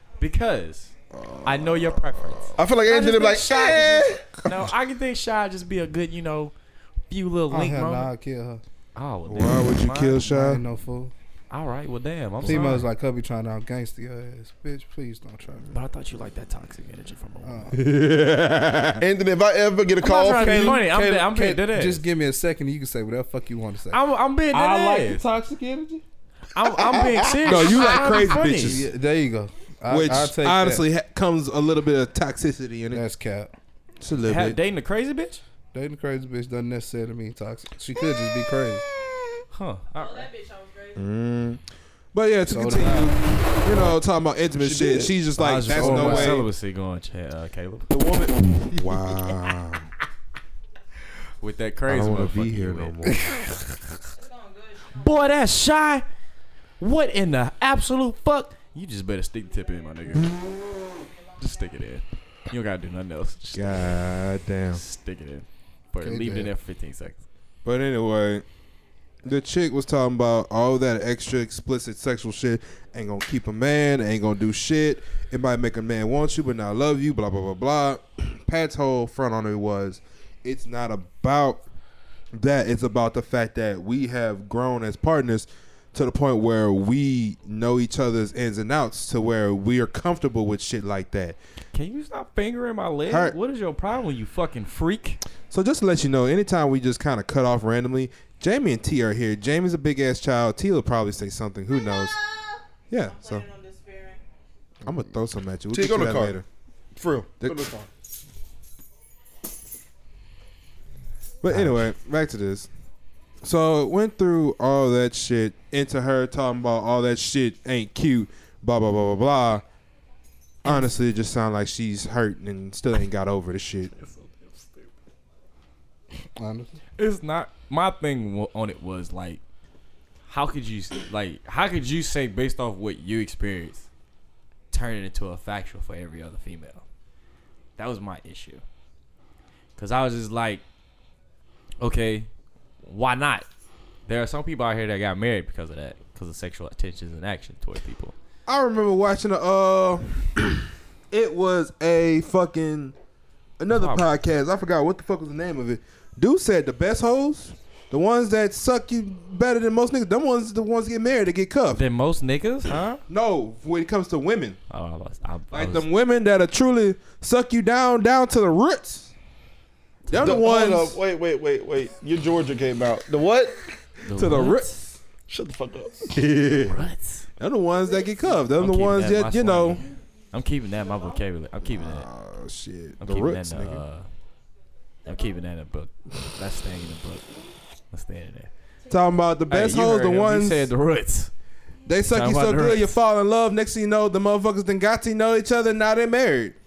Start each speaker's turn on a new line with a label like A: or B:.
A: Because I know your preference.
B: I feel like
A: I just
B: Anthony
A: think
B: like,
A: shy
B: eh.
A: is just- no, I can think shy just be a good, you know, few little
C: Oh,
A: link
C: hell nah,
A: moment.
C: I'll kill her.
A: Oh, well,
D: Why
A: damn,
D: would you
A: fine.
D: kill
C: I
D: Shy?
C: ain't no fool.
A: All right, well, damn, I'm
C: Females
A: sorry.
C: like her be trying to out gangster your ass. Bitch, please don't try me.
A: but I thought you liked that toxic energy from a
D: Uh,
A: woman.
B: Anthony, if I ever get a
A: I'm
B: call
A: not trying
B: from
A: to be
B: you,
A: funny. I'm,
C: Caleb,
A: be- I'm being
C: Caleb,
A: dead ass.
C: Just give me a second and you can say whatever the fuck you want to say.
A: I'm, I'm being dead ass.
C: toxic energy.
A: I'm, I'm being serious.
D: No,
A: I'm
D: you like
A: trying to be
D: crazy
A: funny.
D: bitches.
C: Yeah, there you go. I,
D: Which
C: I'll take
D: honestly ha- comes a little bit of toxicity in
C: that.
D: it.
C: that's cap.
D: It's a little
A: Ha-
D: bit.
A: dating a crazy bitch?
C: Dating a crazy bitch doesn't necessarily mean toxic. She could just be crazy.
A: Huh. All right.
E: That bitch, I was crazy.
A: Mm.
D: But yeah, to
C: So did
D: continue, you know, talking about intimate
B: She
D: shit.
B: did.
D: She's just like, that's
A: Oh,
D: no
A: my
D: way.
A: Celibacy going, Ch- uh, Caleb.
B: the woman,
D: Wow,
A: With that
D: I
A: crazy
D: don't
A: want to
D: be here no more.
E: It's going good.
A: Boy, that's shy. What in the absolute fuck? You just better stick the tip in, my nigga. Just stick it in. You don't gotta do nothing else. Just
D: God damn.
A: stick it in. But
C: Okay,
A: leave it
C: damn.
A: in there for 15 seconds.
D: But anyway, the chick was talking about all that extra explicit sexual shit ain't gonna keep a man, ain't gonna do shit. It might make a man want you but not love you, blah blah blah blah. Pat's whole front on it was it's not about that, it's about the fact that we have grown as partners to the point where we know each other's ins and outs to where we are comfortable with shit like that.
A: Can you stop fingering my leg?
D: Hurt.
A: What is your problem, you fucking freak?
D: So just to let you know, anytime we just kind of cut off randomly, Jamie and T are here. Jamie's a big ass child. T will probably say something. Who knows? Yeah. So
E: Planning on despairing.
D: I'm gonna throw some at you. We'll
B: T,
D: get
B: go
D: you
B: to
D: that
B: the car.
D: later.
B: For real.
D: The-
B: Go to the car.
D: But anyway, back to this. So it went through all that shit into her talking about all that shit ain't cute. Blah blah blah blah blah. Honestly, it just sounds like she's hurt and still ain't got over the shit.
C: Honestly.
A: It's not. My thing wa- on it was like, how could you s- like? How could you say based off what you experienced, turn it into a factual for every other female? That was my issue. Cause I was just like, okay, why not? There are some people out here that got married because of that, because of sexual attentions and action toward people.
D: I remember watching a. Uh, it was a fucking another
A: Wow.
D: podcast. I forgot what the fuck was the name of it. Dude said the best hoes, the ones that suck you better than most niggas, them ones the ones that get married that get cuffed.
A: Then most niggas, huh?
D: No, when it comes to women,
A: Oh, I was, I, I
D: like
A: was-
D: them women that are truly suck you down down to the roots. They're the, ones
B: hold up. Wait, wait, wait, wait. Your Georgia came out. The what?
D: to the
A: what?
D: roots.
B: Shut the fuck up.
A: What?
D: They're the ones that get cuffed. They're
A: I'm
D: the
A: keeping
D: ones
A: that in my
D: that you know.
A: slang. I'm keeping that in my vocabulary. I'm keeping that.
D: Oh shit,
A: I'm
D: the
A: keeping
D: roots,
A: that in the,
D: nigga.
A: uh, I'm keeping that in the book. That's staying in the book. That's staying in there.
D: Talking about the best
A: Hey, you
D: hoes,
A: heard
D: the
A: him. He
D: ones
A: said the roots.
D: They suck
A: Talking
D: you so
A: about the
D: good, you
A: rest.
D: fall in love. Next thing you know, the motherfuckers then got to know each other. Now they're married.